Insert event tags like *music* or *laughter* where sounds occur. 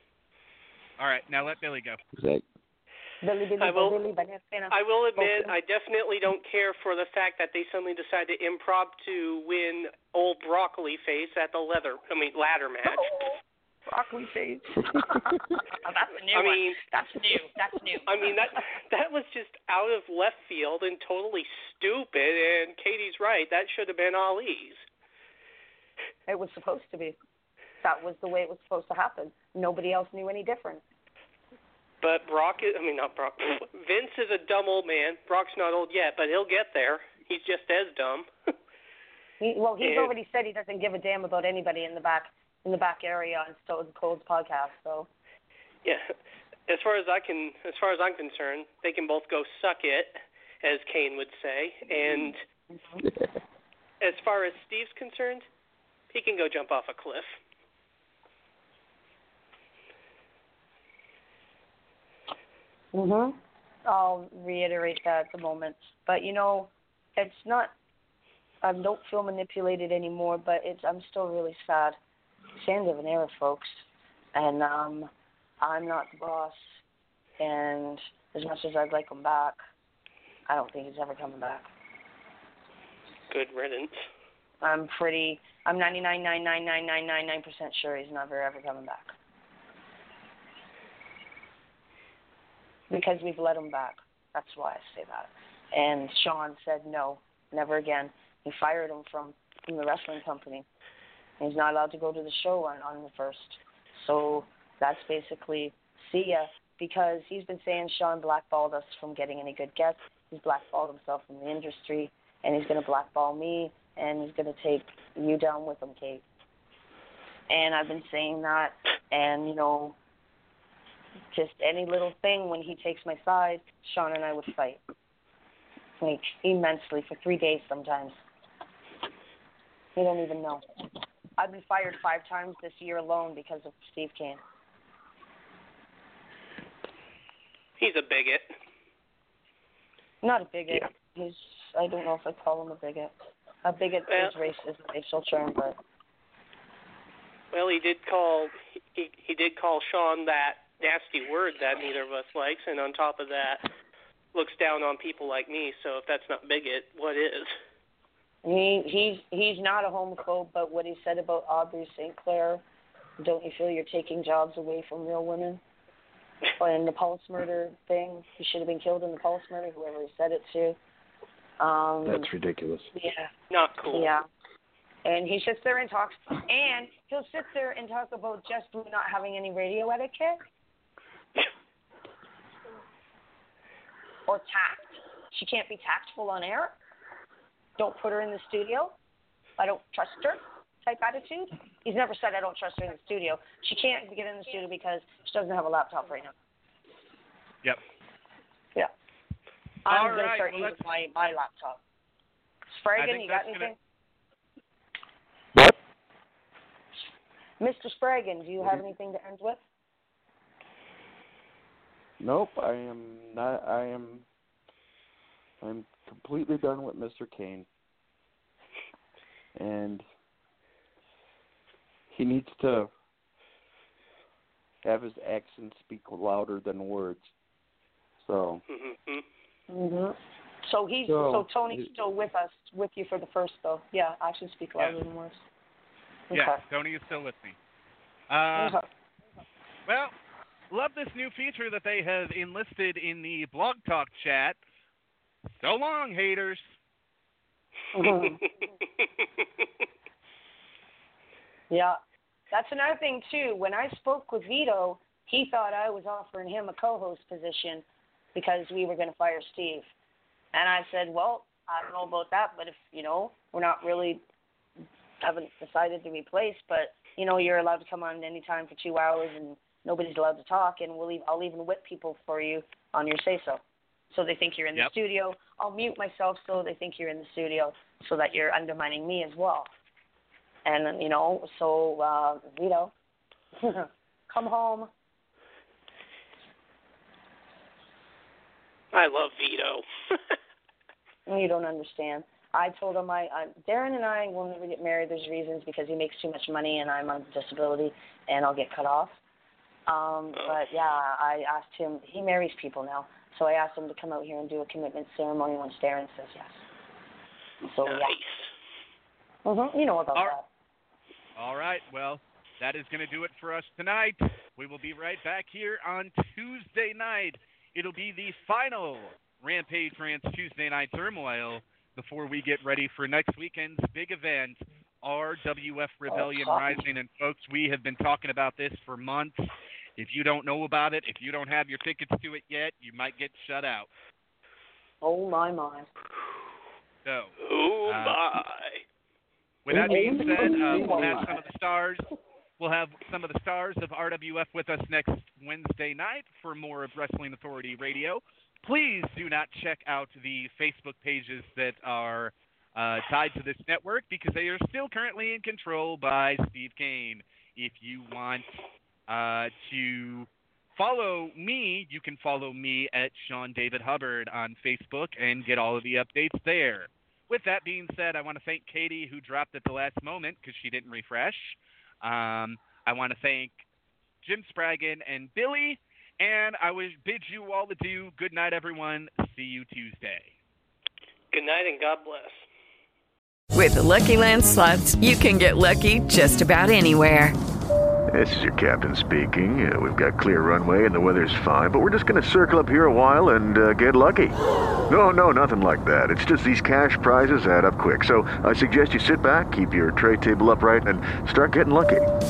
All right, now let Billy go. Billy, Billy, I will- Billy. I will admit, I definitely don't care for the fact that they suddenly decided to improv to win old broccoli face at the leather, I mean ladder match. Broccoli face. *laughs* *laughs* Oh, that's a new I one. mean, That's new. That's new. I mean that that was just out of left field and totally stupid. And Katie's right. That should have been Ali's. It was supposed to be. That was the way it was supposed to happen. Nobody else knew any different. But Brock is, I mean, not Brock. *laughs* Vince is a dumb old man. Brock's not old yet, but he'll get there. He's just as dumb. He, well, he's Yeah. already said he doesn't give a damn about anybody in the back in the back area on Stone Cold's podcast. So yeah. As far as I can, as far as I'm concerned, they can both go suck it, as Kane would say. And as far as Steve's concerned, he can go jump off a cliff. Mhm. I'll reiterate that at the moment. But you know, it's not. I don't feel manipulated anymore, but it's. I'm still really sad. It's the end of an era, folks, and um, I'm not the boss. And as much as I'd like him back, I don't think he's ever coming back. Good riddance. I'm pretty. I'm 99.99999% sure he's never ever coming back. Because we've let him back. That's why I say that. And Sean said no, never again. He fired him from from the wrestling company. He's not allowed to go to the show on on the first. So that's basically see ya. Because he's been saying Sean blackballed us from getting any good guests. He's blackballed himself from the industry, and he's going to blackball me, and he's going to take you down with him, Kate. And I've been saying that, and you know, just any little thing when he takes my side, Sean and I would fight, like immensely for three days sometimes. You don't even know. I've been fired five times this year alone because of Steve Kane. He's a bigot. Not a bigot. He's I don't know if I'd call him a bigot. A bigot Well- is race is a racial term, but Well, he did call he he did call Sean that nasty word that neither of us likes, and on top of that, looks down on people like me. So if that's not bigot, what is? He he's he's not a homophobe, but what he said about Aubrey St. Clair, don't you feel you're taking jobs away from real women? And the pulse murder thing, he should have been killed in the pulse murder, whoever he said it to. Um That's ridiculous. Yeah. Not cool. Yeah. And he sits there and talks, and he'll sit there and talk about just not having any radio etiquette or tact. She can't be tactful on air. Don't put her in the studio. I don't trust her type attitude. He's never said I don't trust her in the studio. She can't get in the studio because she doesn't have a laptop right now. Yep. Yeah. I'm All gonna right, start well, using my my laptop. I Spragan, you got anything? gonna- anything? Mr. Spragan, do you have mm-hmm. anything to end with? Nope, I am not. I am. I'm completely done with Mr. Kane, and he needs to have his actions speak louder than words. So Mm-hmm. hmm So he's So, so, Tony's he- still with us, with you for the first though. Yeah, I should speak louder Yes. than words. Yes, Okay. Tony is still with me. Uh, Okay. well, love this new feature that they have enlisted in the Blog Talk chat. So long, haters. Mhm. *laughs* Yeah. That's another thing too. When I spoke with Vito, he thought I was offering him a co-host position because we were going to fire Steve. And I said, "Well, I don't know about that, but if, you know, we're not really haven't decided to replace, but you know, you're allowed to come on anytime for 2 hours and nobody's allowed to talk and we'll e- I'll even whip people for you on your say so. So they think you're in Yep. the studio. I'll mute myself so they think you're in the studio so that you're undermining me as well. And you know, so uh, you know, *laughs* come home. I love Vito. *laughs* You don't understand. I told him I, I Darren and I will never get married. There's reasons because he makes too much money and I'm on disability and I'll get cut off. Um, but yeah, I asked him. He marries people now, so I asked him to come out here and do a commitment ceremony once Darren says yes. So nice. yeah, hmm you know about All- that. All right. Well, that is going to do it for us tonight. We will be right back here on Tuesday night. It'll be the final Rampage Rants Tuesday Night Turmoil before we get ready for next weekend's big event, RWF Rebellion Oh, Rising. And folks, we have been talking about this for months. If you don't know about it, if you don't have your tickets to it yet, you might get shut out. Oh my my. So, Oh Uh, my. with that being Oh, said, uh, we'll have some of the stars. We'll have some of the stars of RWF with us next Wednesday night for more of Wrestling Authority Radio. Please do not check out the Facebook pages that are uh, tied to this network because they are still currently in control by Steve Kane. If you want uh, to follow me, you can follow me at Sean David Hubbard on Facebook and get all of the updates there. With that being said, I want to thank Katie who dropped at the last moment because she didn't refresh. Um, I want to thank Jim Spraggan and Billy, and I would bid you all adieu. Good night, everyone. See you Tuesday. Good night and God bless. With the Lucky Land slots, you can get lucky just about anywhere. This is your captain speaking. Uh, we've got clear runway and the weather's fine, but we're just going to circle up here a while and uh, get lucky. No, no, nothing like that. It's just these cash prizes add up quick. So I suggest you sit back, keep your tray table upright, and start getting lucky.